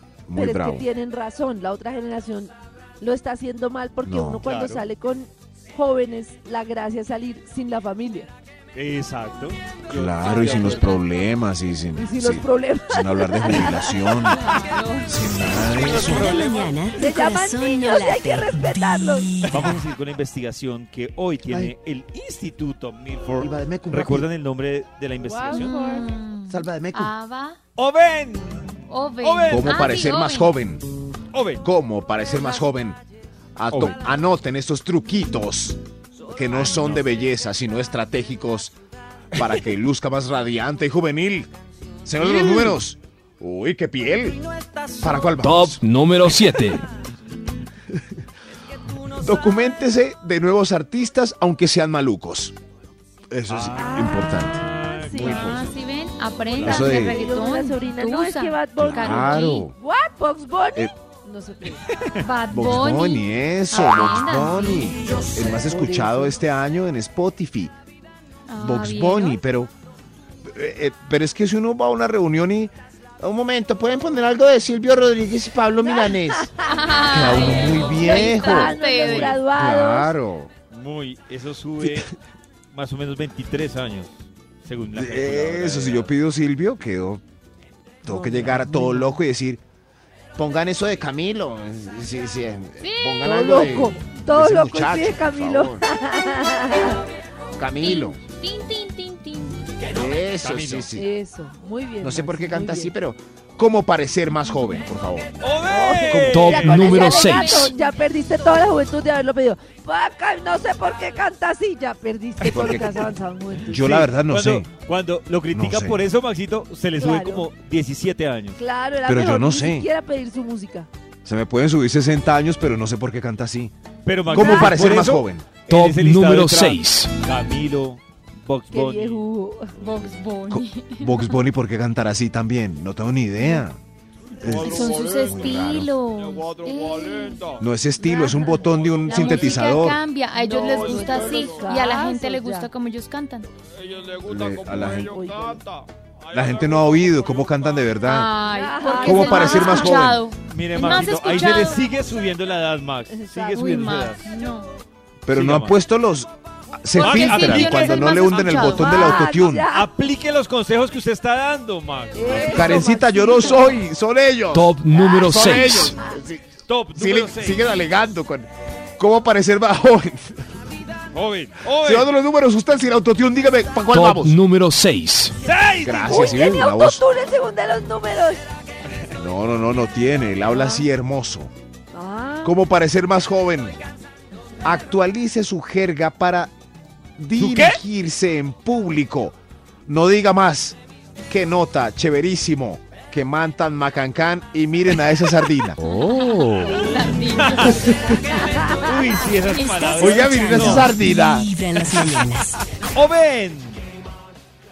Muy pero bravo. es que tienen razón, la otra generación lo está haciendo mal porque No. uno cuando Claro. sale con jóvenes, la gracia es salir sin la familia. Exacto. Yo Claro, y sin los problemas y sin, Y sin los problemas. sin hablar de jubilación, sin nada de eso. Mañana Se llaman niños y hay que respetarlos. Vamos a seguir con la investigación que hoy tiene el Instituto Milford. ¿Recuerdan el nombre de la investigación? Mm. Salva de Mecum. Ava. ¡Oven! Oven. ¿Cómo Ah, parecer sí, más Oven. joven? ¡Oven! ¿Cómo parecer más Joven. anoten estos truquitos que no son de belleza, sino estratégicos para que luzca más radiante y juvenil. Señor de los números. Uy, qué piel. ¿Para cuál Top vamos? número 7. Documéntese de nuevos artistas, aunque sean malucos. Eso es Ah. importante. Sí. Muy Ah, ¿sí ven? Aprendan Eso de reggaetón. sobrina, no, es Tusa, que Bad Bunny. Claro. ¿What? ¿Box Bunny? Eh, no sé qué. Bad Box Bunny. Bunny, eso, Aprendan. Box Bunny. El más escuchado este año en Spotify. Ah, Box ¿vieron? Bunny, pero, eh, eh, pero es que si uno va a una reunión y... Un momento, ¿pueden poner algo de Silvio Rodríguez y Pablo Milanés? Queda uno muy viejo. Ah. Claro. Muy, eso sube más o menos 23 años, según la Eso, si yo pido Silvio, quedo... Tengo que llegar a todo loco y decir... Pongan eso de Camilo. Sí, sí, Pongan Todo algo de- loco. de Todo ese loco, muchacho, sí, por Camilo. Camilo. Tin, tin, tin, tin. Eso, sí, sí. Eso, muy bien. No sé por qué canta así, pero ¿cómo parecer más joven, por favor? Top con número ese alegato, 6. Ya perdiste toda la juventud de haberlo pedido. Vaca, No sé por qué canta así. Ya perdiste todo lo Porque- que has avanzado en juventud. Yo la verdad no cuando, sé. Cuando lo critican No sé. por eso, Maxito, se le sube Claro. como 17 años. Claro, era Pero yo mejor no ni sé. siquiera pedir su música. Se me pueden subir 60 años, pero no sé por qué canta así. Pero Maxito, ¿Cómo por parecer más eso, joven? en Top ese listado número entra 6. Camilo, Box Qué Bunny. viejo. Box Bunny. Box Bunny, ¿por qué cantar así también? No tengo ni idea. Es- Son sus estilos. Eh, no es estilo, es un botón de un La sintetizador. cambia, a ellos No, les gusta así y a la gente le gusta ya. como ellos cantan. Le- a la, gente, Oigan. la gente no ha oído cómo cantan de verdad. Ay, ¿Cómo parecer más joven? Mire, Maxito, ahí se le sigue subiendo la edad, Max. Sigue Exacto. Uy, subiendo la edad. No. Pero Siga, no han puesto los... Se Porque filtran no cuando no le hunden el botón del autotune. ya. Aplique los consejos que usted está dando, Max. Karencita, yo no soy, son ellos. Top número son 6. ellos. Sí, Top sigue- número 6. siguen alegando con cómo parecer más joven. Joven, Si joven. los números usted sin autotune, dígame, ¿para cuál Top vamos? número 6. ¡Seis! Gracias, Uy, tiene autotune segundo de los números. No, no, no, no tiene. Él habla así hermoso. Ah, ¿Cómo parecer más joven? Actualice su jerga para dirigirse en público. No diga más. Qué nota, chéverísimo. Que mantan macancán y miren a esa sardina. Uy, sí, esas palabras. Oiga, miren esa escuchando sardina. Vibra en las mañanas. ¡Joven!